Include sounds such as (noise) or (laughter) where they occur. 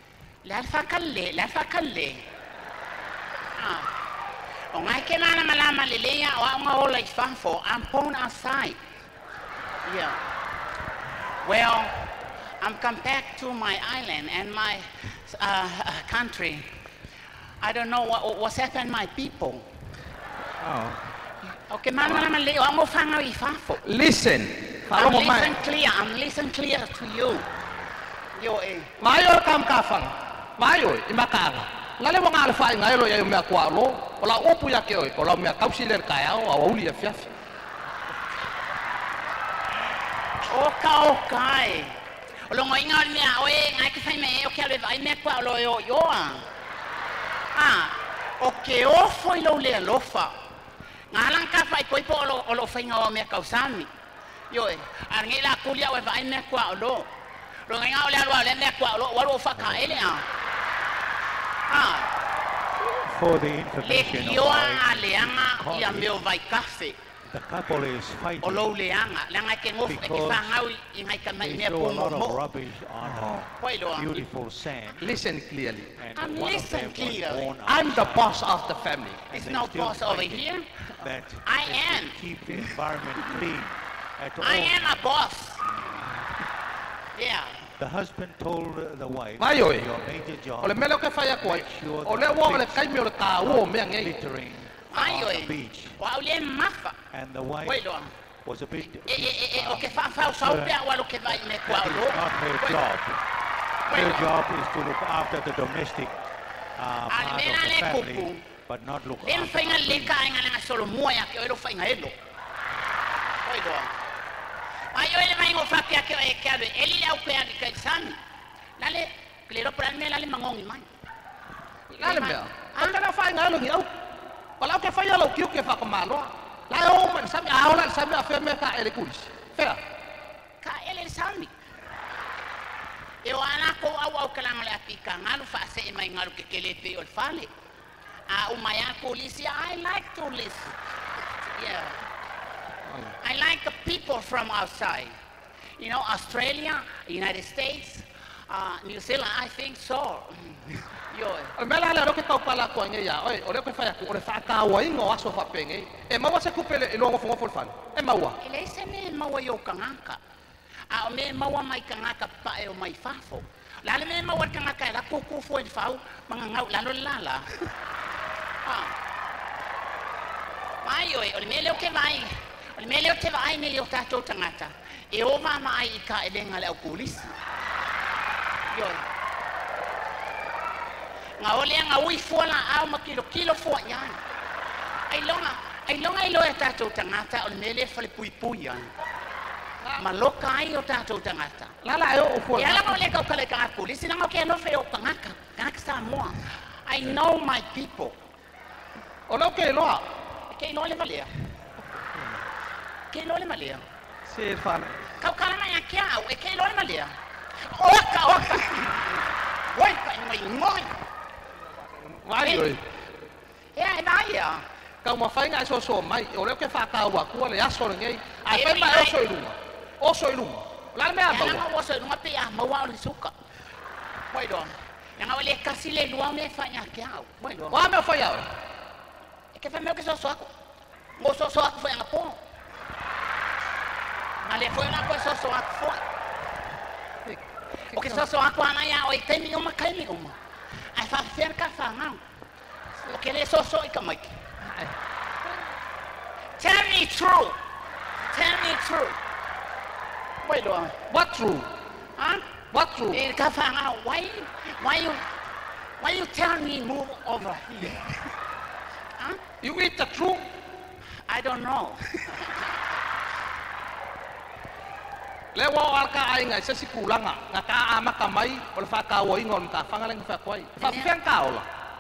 Le alfakalle, le alfakalle. Ah. O ngai ke nana malama le lea o aunga o la ifafo, I'm born outside. Yeah. Well, I'm come back to my island and my uh, uh, country. I don't know what, what's happened to my people. oh Okay, mana malama le o amo fanga ifafo. listen I'm lo mo mai listen clear, I'm listen clear to you. Yo eh. mai o kam ka fa mai o i makanga la le mo ngala fa ngai lo ya me kwa lo o la opu ya ke oi o la me ka si ka ya o uli ya fia Oka oka e. O longo inga o mea oe ngai ki whai me o ke alwe vai mea kua o lo yo yoa. Ah, o ke ofo i lo lea lofa. Ngā lang ka whai koi po o lo, o lo whainga o mea kausami. Yo e, a ngi la kulia o e vai mea kua o lo. Ro ngai ngā o lea lua o lea mea kua o lo, walo o whaka ele a. Ah, For the le information of kioa our ngā leanga i a meo vai kafe. The couple is O fighting. lo leanga, ah, ke ngofu e eh, ke Because whangau i ngai ka mai They mea a lot pumo of mo. rubbish on ah, her beautiful sand. listen clearly And I'm one listening clearly. i'm the boss of the family It's no boss over here. that I am. keep the environment clean at all. I am a boss. Yeah. The husband told the wife, Mai oi. your major job o le mele ke fa ya ko Make sure o le the wo le pigs o le ka wo me ngai littering on the beach. Wa ule mafa. And the wife Wait on. was a bit E e e o um, ke fa fa sa pe uh, wa lo ke vai me kwa that lo. is not her Wait. job. Wait. Her job is to look after the domestic uh, part of the family, but not look Lem after fainga the le beach. ka nga nga solo mo ya ke o lo fainga elo. Wait on. Ai oi le mai ngo fa pe ke e ke alo eli le au pe ani kai sami. Lale le ro pra me lale mangongi mai. la le me a na fa ngai lo ngi au o ke fa ya lo ki ke fa ka malo la o man sa me a o la a fe me ka ele kulis fe ka ele sami e o ana ko au au kala ngale apika ngalu fa se e mai ngalu ke kele pe o fale a ah, o mai a i like to listen. Yeah. I like the people from outside. You know australia united states uh, new zealand i think so. (laughs) Yo o me la le ro ke tau pala ko ngai ya. Oi o le ke fa ya ko o le fa ka wa ingo aso fa pe ngai e ma wa se ku pele lo ngo fo fo fa e ma wa ele se me maua yo kangaka. A o me maua mai kangaka pa e o mai fafo. La le me maua kangaka e la kuku fo e fau manga ngau la lo la la ah. Mai oi o le me leo ke vai o le me leo te vai ni o tatou tangata. E o ma mai i ka e lenga le au kulisi yo nga o lea nga ui fua la au ma kilo kilo fua yan ai longa ai longa i lo e tatou tangata o le me le fale pui pui yan ma loka ai o tatou tangata la la e o fo Ia la le kau kale kanga kuli, sina ngau ke alofe o kangaka, kangaka sa moa. I know my people. o le ke lo Ke ino le malea. Ke ino le malea. se fa Kau kala mai a kia au, e ke ino le malea. Oka, oka. Wai, pa mai ngoi. mai oi Ea, e mai a. ka ma fa ngai so so mai o le ke fa ka wa ku le aso ngai a E pe mi ma mai. o so ilu o so ilu la me a Ia la ba ngau waso nunga pe a maua o le suka. Wai don. Ia ngau le kasi le lua me fanya kia au. Wai don. wa me fa ya E ke whameo ke soso ako. Ngō soso ako whai anga pō. Nga le whai nga koe soso ako whai. O ke soso ako ana ia o i teimi uma kaimi uma. Ai whawhia ka whangau. O ke le soso i ka maiki. Tell me true. Tell me true. Wai loa. what true Huh? what true E ka whangau. Why, why you, why you tell me move over here? Huh? you eat the truth I don't know. (laughs) le ua o alakaʻai gai se sikulaga nga ka amaka mai o le faakauaiga o le matafaga lega feakoai faafefea ga ka ola.